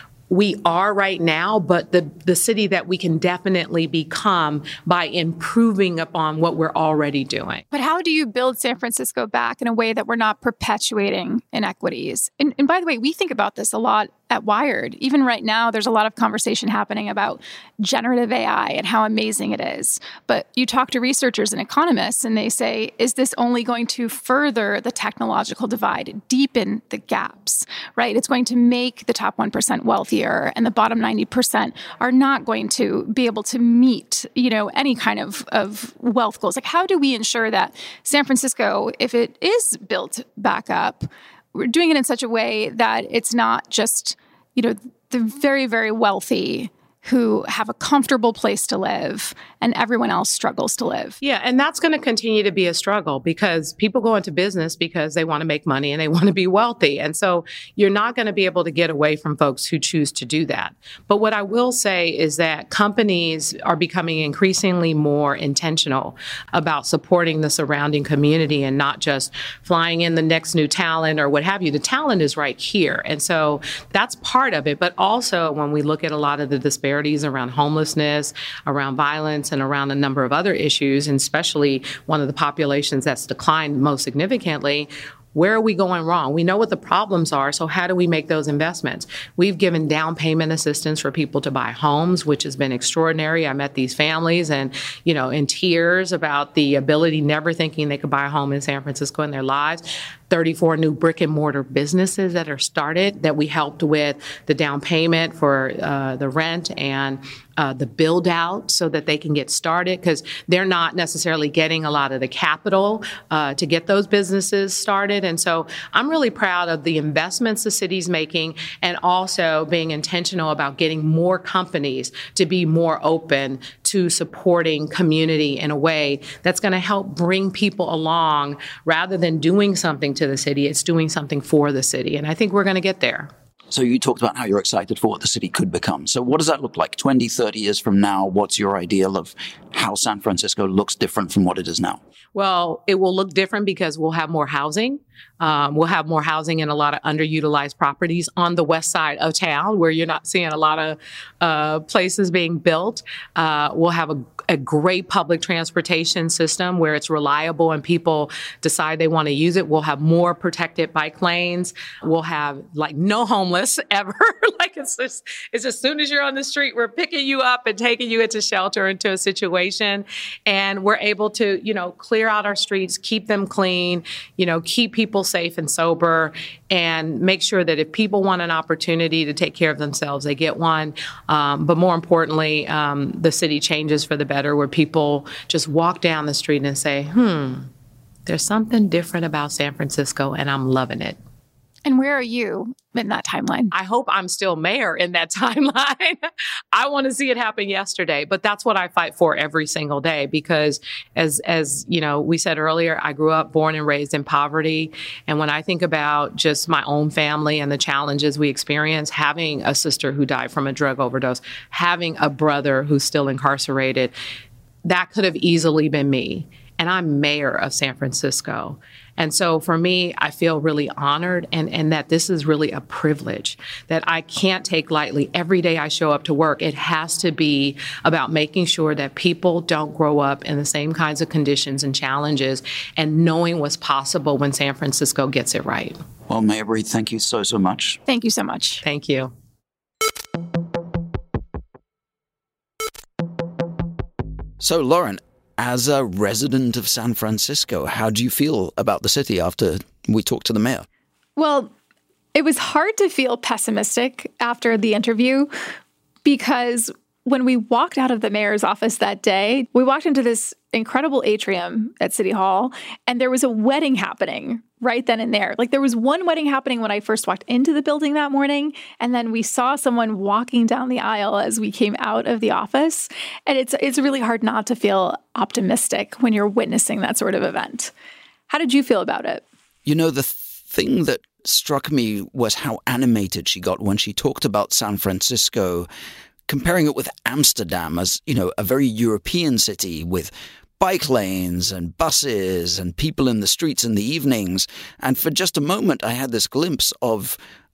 we are right now, but the, the city that we can definitely become by improving upon what we're already doing. But how do you build San Francisco back in a way that we're not perpetuating inequities? And, and by the way, we think about this a lot at Wired. Even right now, there's a lot of conversation happening about generative AI and how amazing it is. But you talk to researchers and economists, and they say, is this only going to further the technological divide, deepen the gaps, right? It's going to make the top 1% wealthier, and the bottom 90% are not going to be able to meet, you know, any kind of, of wealth goals. Like, how do we ensure that San Francisco, if it is built back up, we're doing it in such a way that it's not just, you know, the very, very wealthy who have a comfortable place to live and everyone else struggles to live. Yeah, and that's going to continue to be a struggle because people go into business because they want to make money and they want to be wealthy. And so you're not going to be able to get away from folks who choose to do that. But what I will say is that companies are becoming increasingly more intentional about supporting the surrounding community and not just flying in the next new talent or what have you. The talent is right here. And so that's part of it. But also when we look at a lot of the disparities disparities around homelessness, around violence, and around a number of other issues, and especially one of the populations that's declined most significantly, where are we going wrong? We know what the problems are, so how do we make those investments? We've given down payment assistance for people to buy homes, which has been extraordinary. I met these families and, you know, in tears about the ability, never thinking they could buy a home in San Francisco in their lives. 34 new brick and mortar businesses that are started that we helped with the down payment for uh, the rent and uh, the build out so that they can get started because they're not necessarily getting a lot of the capital uh, to get those businesses started. And so I'm really proud of the investments the city's making and also being intentional about getting more companies to be more open to supporting community in a way that's going to help bring people along rather than doing something to the city. It's doing something for the city. And I think we're going to get there. So you talked about how you're excited for what the city could become. So what does that look like 20, 30 years from now? What's your ideal of how San Francisco looks different from what it is now? Well, it will look different because we'll have more housing. Um, we'll have more housing and a lot of underutilized properties on the west side of town where you're not seeing a lot of uh, places being built. Uh, we'll have a, a, great public transportation system where it's reliable and people decide they want to use it. We'll have more protected bike lanes. We'll have like no homeless ever. like it's just, it's as soon as you're on the street, we're picking you up and taking you into shelter, into a situation. And we're able to, you know, clear out our streets, keep them clean, you know, keep people safe and sober and make sure that if people want an opportunity to take care of themselves, they get one. Um, but more importantly, um, the city changes for the better where people just walk down the street and say, hmm, there's something different about San Francisco and I'm loving it. And where are you in that timeline? I hope I'm still mayor in that timeline. I want to see it happen yesterday, but that's what I fight for every single day because as as you know, we said earlier, I grew up born and raised in poverty, and when I think about just my own family and the challenges we experience, having a sister who died from a drug overdose, having a brother who's still incarcerated, that could have easily been me. And I'm mayor of San Francisco. And so for me, I feel really honored and, and that this is really a privilege that I can't take lightly. Every day I show up to work, it has to be about making sure that people don't grow up in the same kinds of conditions and challenges and knowing what's possible when San Francisco gets it right. Well, Mayor Breed, thank you so, so much. Thank you so much. Thank you. So, Lauren, as a resident of San Francisco, how do you feel about the city after we talked to the mayor? Well, it was hard to feel pessimistic after the interview because when we walked out of the mayor's office that day, we walked into this incredible atrium at City Hall, and there was a wedding happening right then and there. Like there was one wedding happening when I first walked into the building that morning, and then we saw someone walking down the aisle as we came out of the office. And it's it's really hard not to feel optimistic when you're witnessing that sort of event. How did you feel about it? You know, the thing that struck me was how animated she got when she talked about San Francisco comparing it with Amsterdam as, you know, a very European city with bike lanes and buses and people in the streets in the evenings. And for just a moment, I had this glimpse of